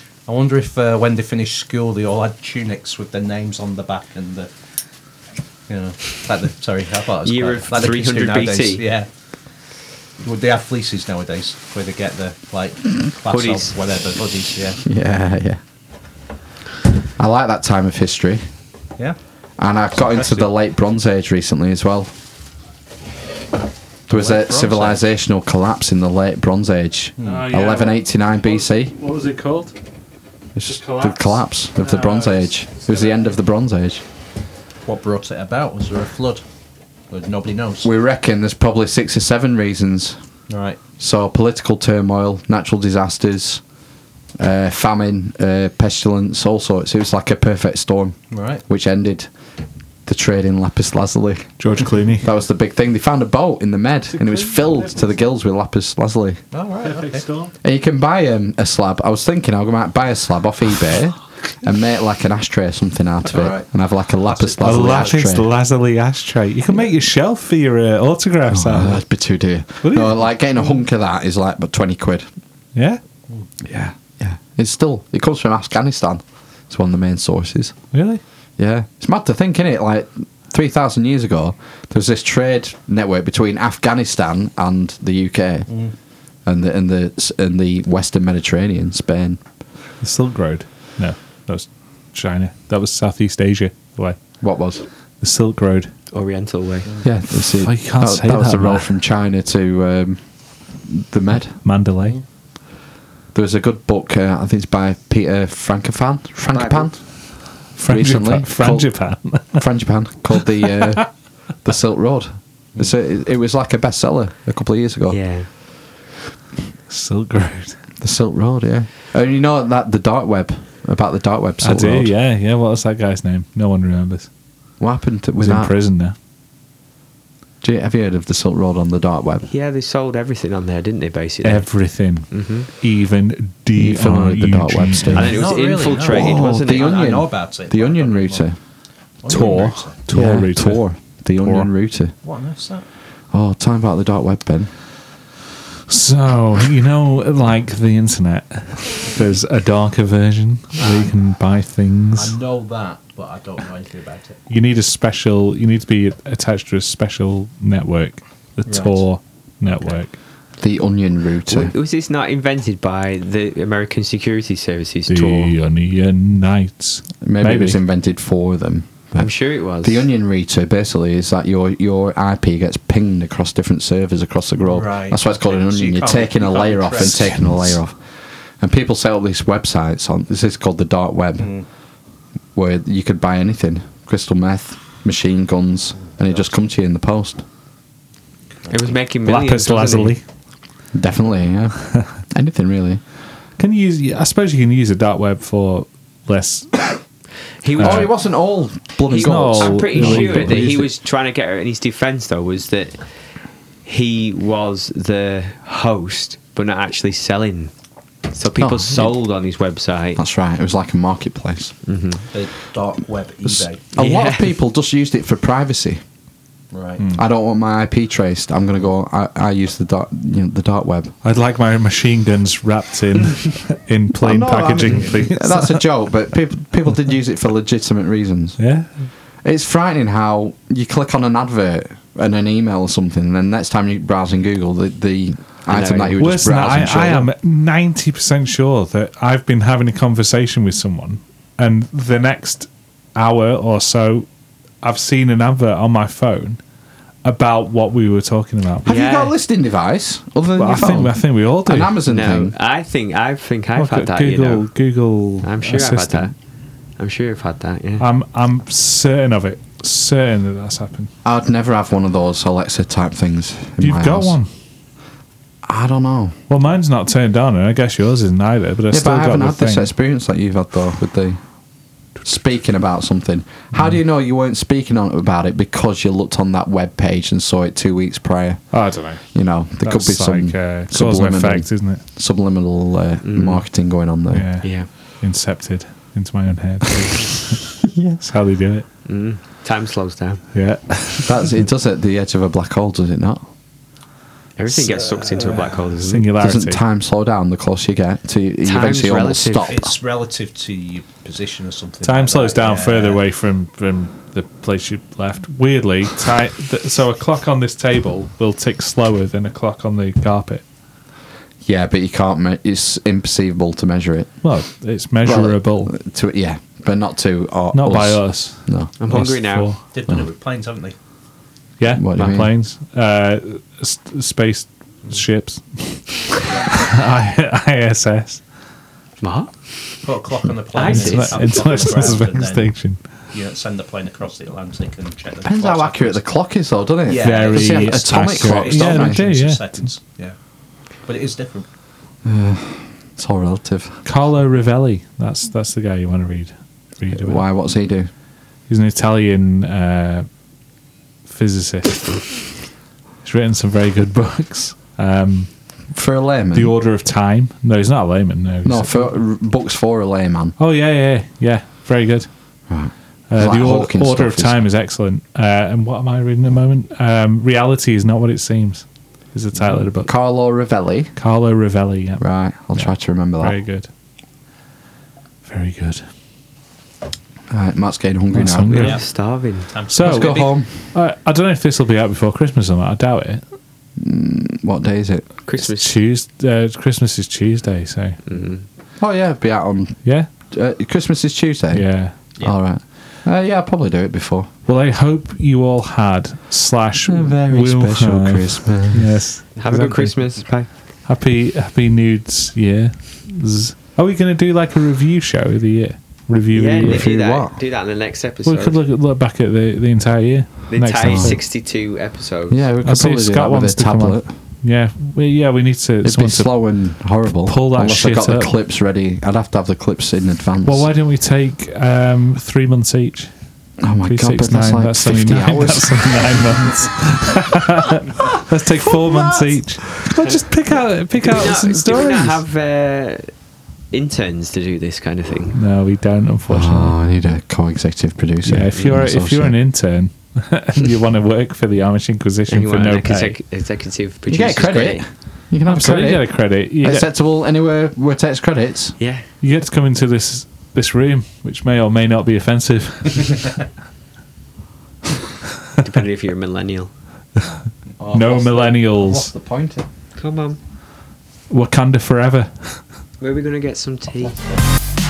I wonder if uh, when they finished school, they all had tunics with their names on the back and the. You know, like the, sorry, I thought it was Year quite- of like the kids do 300 nowadays, BC. Yeah. Would they have fleeces nowadays where they get the like class Hoodies. of whatever hoodies? Yeah, Yeah, yeah. I like that time of history. yeah. And I've got into impressive. the late Bronze Age recently as well. There was Late a Bronze Hmm. civilizational collapse in the late Bronze Age, Oh, yeah. 1189 BC. What was it called? It's just collapse? the collapse of the Oh, Bronze it's- Age. It was the end of the Bronze Age. What brought it about? Was there a flood? Well, nobody knows. We reckon there's probably six or seven reasons right. So political turmoil, natural disasters, uh, famine, uh, pestilence, all sorts. It was like a perfect storm, Right. which ended the trade in lapis lazuli. George Clooney. That was the big thing. They found a boat in the Med, and it was filled to the gills with lapis lazuli. All right. Okay. And you can buy um, a slab. I was thinking I might buy a slab off eBay and make like an ashtray or something out of it, Alright. and have like a lapis A lazuli lapis ashtray. lazuli ashtray. You can make your shelf for your uh, autographs. Oh, out of it. that'd be too dear. Would No, it? like getting a hunk of that is like but twenty quid. Yeah, Yeah, yeah. It's still it comes from Afghanistan. It's one of the main sources. really. Yeah, it's mad to think, innit? Like three thousand years ago, there was this trade network between Afghanistan and the UK, Mm. and the and the and the Western Mediterranean, Spain. The Silk Road. No, that was China. That was Southeast Asia. The way What was? the Silk Road. Oriental way. Yeah, that's it. Oh, you can't that, say that was that, the road man. from China to um, the Med. Mandalay. Mm. There was a good book, uh, I think it's by Peter Frankopan, Frankopan, Recently, Frangipan. Frangipan. Frankopan, called the uh, the Hmm. Silk Road. It's a- it, it was like a bestseller a couple of years ago. Yeah. Silk Road. The Silk Road, yeah. And you know that the dark web about the dark web. I Silk do, Road. yeah, yeah. What was that guy's name? No one remembers. What happened to, He's with in that? prison now. Do you, have you heard of the Silk Road on the dark web? Yeah, they sold everything on there, didn't they? Basically, Everything, Mhm. even D Even with Mm-hmm. the dark web still. and then it was Not really, no. infiltrated, Oh, wasn't the it? Onion. I know about it. The but I Onion don't know Router. what- Onion Tor, Router. Tor yeah, router. Tor. The Tor. Onion Router. What on earth's that? Oh, time about the dark web, Ben. So you know, like the internet, there's a darker version where you can buy things. I know that, but I don't know anything about it. You need a special. You need to be attached to a special network, the Right. Tor network. The Onion Router. Was this not invented by the American Security Services The tour? Onion Knights. Maybe, it was invented for them. I'm sure it was. The onion router basically is that your your IP gets pinged across different servers across the globe. Right. That's why it's called an Okay, onion. so you You're can't- taking you a can't layer off and trust taking a layer off. And people set up these websites on this is called the dark web, Mm. where you could buy anything: crystal meth, machine guns, and it just comes to you in the post. it was making millions. Lapis wasn't it? Lazuli. Definitely, yeah. anything really. Can you use? I suppose you can use a dark web for less. He was oh, it wasn't all blood and It's Uh, not guts. all- I'm pretty No, sure but that he's he the- was trying to get her in his defense though was that he was the host but not actually selling. Oh, So people yeah. sold on his website. That's right. It was like a marketplace. The dark web eBay. A lot of Yeah. people just used it for privacy. Right. Hmm. I don't want my IP traced. I'm gonna go. I, I use the dark, you know, the dark web. I'd like my machine guns wrapped in in plain not- I mean- packaging, please. That's a joke, but people people did use it for legitimate reasons. Yeah. It's frightening how you click on an advert and an email or something, and then next time you're browsing Google, the, the item that you were Worse just than that, browsing. I, I showed am up. ninety percent sure that I've been having a conversation with someone, and the next hour or so, I've seen an advert on my phone about what we were talking about. Have you got Yeah. a listing device other than Well, I your phone? think I think we all do. an Amazon No, thing. I think I think I've Look had at that. Google, You know, Google. I'm sure Assistant. I've had that. I'm sure I've had that. Yeah. I'm I'm certain of it. Certain that that's happened. I'd never have one of those Alexa type things. In You've my got house. one. I don't know. Well, mine's not turned on, and I guess yours isn't either. But I yeah, still but I got haven't the had this thing. experience that you've had though with the speaking about something. How Mm. do you know you weren't speaking on about it because you looked on that web page and saw it two weeks prior? Oh, I don't know. You know, there could be That's some like, uh, cause and subliminal, effect, isn't it? subliminal uh, marketing going on there. Yeah. yeah. Incepted into my own head. That's how they do it. Time slows down. Yeah. That's it. Does it at the edge of a black hole, does it not? Everything gets sucked into a black hole, doesn't it? Singularity. Doesn't time slow down the closer you get to you Time's eventually almost relative. stop? It's relative to your position or something. Time like slows that, down yeah. further away from, from the place you left. Weirdly, ti th- so a clock on this table will tick slower than a clock on the carpet. Yeah, but you can't. Me- it's imperceivable to measure it. Well, it's measurable, Well, uh, to yeah, but not to uh, not by us. No. I'm hungry now. For- They've done it with planes, haven't they? Yeah, What do you mean? planes, uh, s- space ships, I- ISS, What? Put a clock on the plane. ISIS. and have a clock on the International ground, and Space then, Station. You know, send the plane across the Atlantic and check the Depends how accurate the clock is, though, doesn't it? Yeah. Very Because they have atomic accurate. clocks, Yeah, don't they they? do. is. yeah. Seconds. Yeah. But it is different. It's all relative. Carlo Rivelli. That's that's the guy you want to read. Read about. Why? What's he do? He's an Italian uh, physicist. he's written some very good books. Um, For a layman? the Order of Time. No, he's not a layman. No. he's no, a- for r- books for a layman. oh yeah, yeah, yeah. Very good. Uh, Like the Or- Hawking Order of stuff is- Time is excellent. Uh, and what am I reading at the moment? Um, Reality is not what it seems. Is the title of the book. Carlo Rovelli. Carlo Rivelli. Yeah. Right, I'll try to remember that. Very good. Very good. Right, Matt's getting hungry Matt's now. hungry. I'm Yeah. starving. Time So- Let's slows go down. home. Uh, I don't know if this will be out before Christmas or not. I doubt it. What day is it? Christmas. Mm. Tuesday. Uh, Christmas is Tuesday, so Oh yeah, it'd be out on yeah, uh, Christmas is Tuesday. yeah. Yeah. All right. Uh, yeah, I'll probably do it before. Well, I hope you all had slash will have- Christmas. Yes. Have a Exactly. good Christmas. Bye. Happy Happy Nudes Year. Z- Are we going to do like a review show of the year? Review. Yeah, of the do, year. review that. what? Do that in the next episode. Well, we could look at, look back at the, the entire year. the next entire episode. 62 episodes. Yeah, we could I'll see probably if do Scott that with wants a to come on. tablet. Yeah, we, yeah, we need to. It'd be someone to- slow and horrible. pull that unless shit I got the up. clips ready. I'd have to have the clips in advance. well, why don't we take um, three months each? oh my Three, god, six, but that's nine, like that's only fifty nine. hours. That's only nine months. Let's take four months each. Well, just pick out pick Do out we not, some do we stories. not have uh, interns to do this kind of thing? no, we don't. Unfortunately. Oh, I need a co-executive producer. yeah, if you're if you're an intern and you want to work for the Amish Inquisition Anyone, for no like pay, exec- executive you producer get credit. You can have absolutely credit. get a credit. You get, Acceptable anywhere where it takes credits. Yeah. you get to come into this this room, which may or may not be offensive. depending if you're a millennial. no millennials. pointer. Come on, Wakanda forever. where are we going to get some tea?